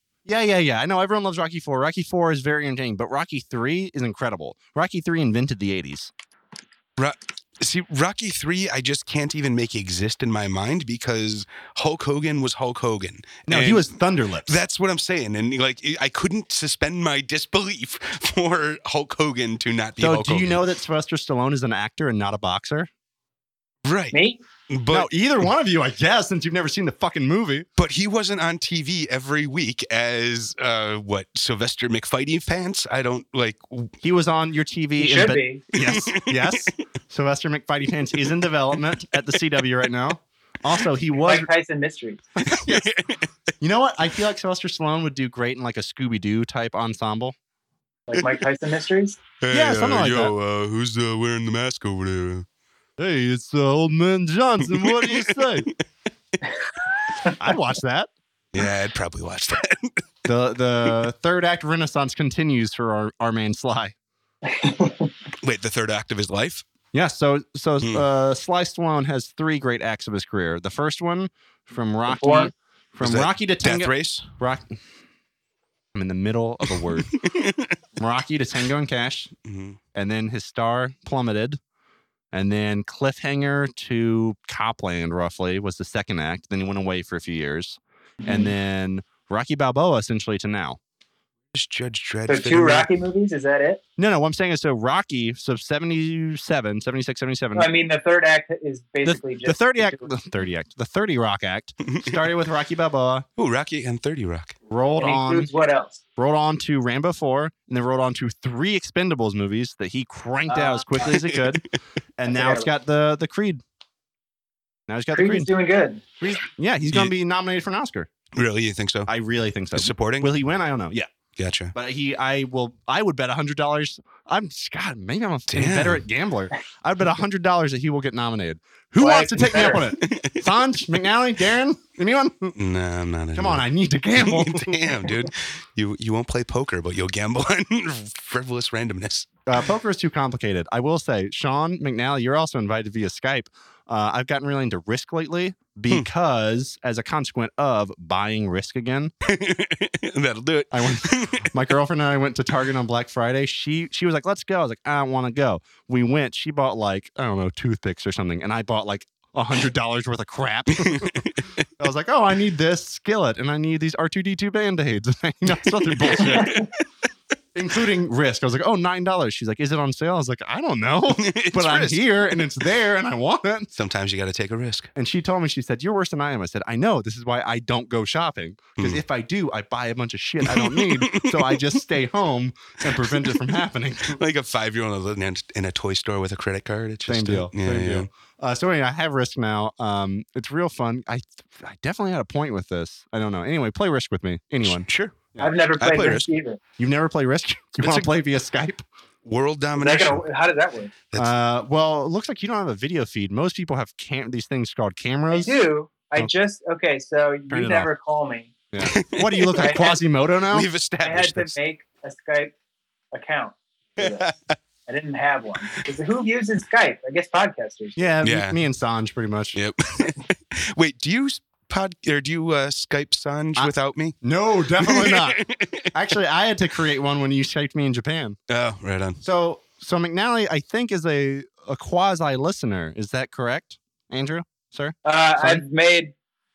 Yeah, yeah, yeah. I know everyone loves Rocky four. Rocky four is very entertaining, but Rocky three is incredible. Rocky three invented the eighties. See, Rocky 3, I just can't even make exist in my mind because Hulk Hogan was Hulk Hogan. No, he And was Thunderlips. That's what I'm saying. And like, I couldn't suspend my disbelief for Hulk Hogan to not be so, Hulk do you Hogan. know that Sylvester Stallone is an actor and not a boxer? Right. Me? But, no, either one of you, I guess, since you've never seen the fucking movie. but he wasn't on TV every week as uh, what, Sylvester McFighty Pants? I don't like. He was on your TV. He in should Be- be. Yes, yes. Sylvester McFighty Pants is in development at the CW right now. Also, he was. Mike Tyson Mysteries. You know what? I feel like Sylvester Stallone would do great in like a Scooby Doo type ensemble. Like Mike Tyson Mysteries? Hey, Yeah, something like yo, Uh, who's uh, wearing the mask over there? Hey, it's uh, old man Johnson. What do you say? I'd watch that. Yeah, I'd probably watch that. The the third act renaissance continues for our, our man Sly. Wait, the third act of his life? Yeah, so so Hmm. uh, Sly Stallone has three great acts of his career. The first one from Rocky Born? from Is that Rocky to Death Tango. Race? Rock, I'm in the middle of a word. Rocky to Tango and Cash, hmm and then his star plummeted. And then Cliffhanger to Copland, roughly, was the second act. Then he went away for a few years. Mm-hmm. And then Rocky Balboa, essentially, to now. Just Judge Dredd. So fit two in there? Rocky movies, is that it? No, no, what I'm saying is so Rocky, so 77, 76, 77. No, I mean the third act is the, basically the just 30 act, the 30 act, the 30 Rock act started with Rocky Balboa, Ooh, Rocky and 30 Rock. rolled and on, includes what else? rolled on to Rambo 4, and then rolled on to three Expendables movies that he cranked out as Ah. quickly as he could. And now it's got the the Creed. Now he's got the Creed Creed. is doing good. He's- yeah, he's going to be nominated for an Oscar. Really? You think so? I really think so. Supporting? Will he win? I don't know. Yeah. Gotcha. But he, I will, I would bet hundred dollars. I'm God, maybe I'm a fucking Damn. better at gambler. I'd bet hundred dollars that he will get nominated. Who Well, wants to I- take me up on it? Sanj, McNally, Darren, anyone? No, I'm not. in Come it. on, I need to gamble. Damn, dude. You you won't play poker, but you'll gamble on frivolous randomness. Uh, poker is too complicated. I will say, Sean McNally, you're also invited via Skype. Uh, I've gotten really into risk lately because, as a consequence of buying risk again, That'll do it. I went. my girlfriend and I went to Target on Black Friday. She she was like, "Let's go." I was like, "I don't want to go." We went. She bought like I don't know toothpicks or something, and I bought like a hundred dollars worth of crap. I was like, "Oh, I need this skillet, and I need these R two D two band aids, and I need all this other bullshit." Including risk. I was like, oh, nine dollars. She's like, is it on sale? I was like, I don't know. It's but I'm risk. here and it's there and I want it. Sometimes you got to take a risk. And she told me, she said, You're worse than I am. I said, I know. This is why I don't go shopping. Because Hmm. if I do, I buy a bunch of shit I don't need. so I just stay home and prevent it from happening. Like a five year old in, in a toy store with a credit card. It's just Same a- deal. Yeah, Same yeah. deal. Uh, so anyway, I have risk now. Um, it's real fun. I I definitely had a point with this. I don't know. Anyway, play risk with me. Anyone? Sure. Yeah. I've never I played play Risk either. You never play risk? You It's want a- to play via Skype? World Is that domination. gonna- how does that work? That's- Uh, well, it looks like you don't have a video feed. Most people have cam- these things called I cameras. do. I Oh. just okay. So Turn it you never call me. What do you look like, I- I- Quasimodo now? We've I had established to this. make a Skype account. for that. I didn't have one. 'Cause Who uses Skype? I guess podcasters. Yeah, me- Yeah. Me, and Sanj pretty much. Yep. Wait, do you s- pod or do you uh, Skype Sanj I- without me? No, definitely not. Actually, I had to create one when you shaped me in Japan. oh, right on. So, so McNally, I think is a a quasi listener. Is that correct, Andrew? Sir, Uh, Sorry? I've made.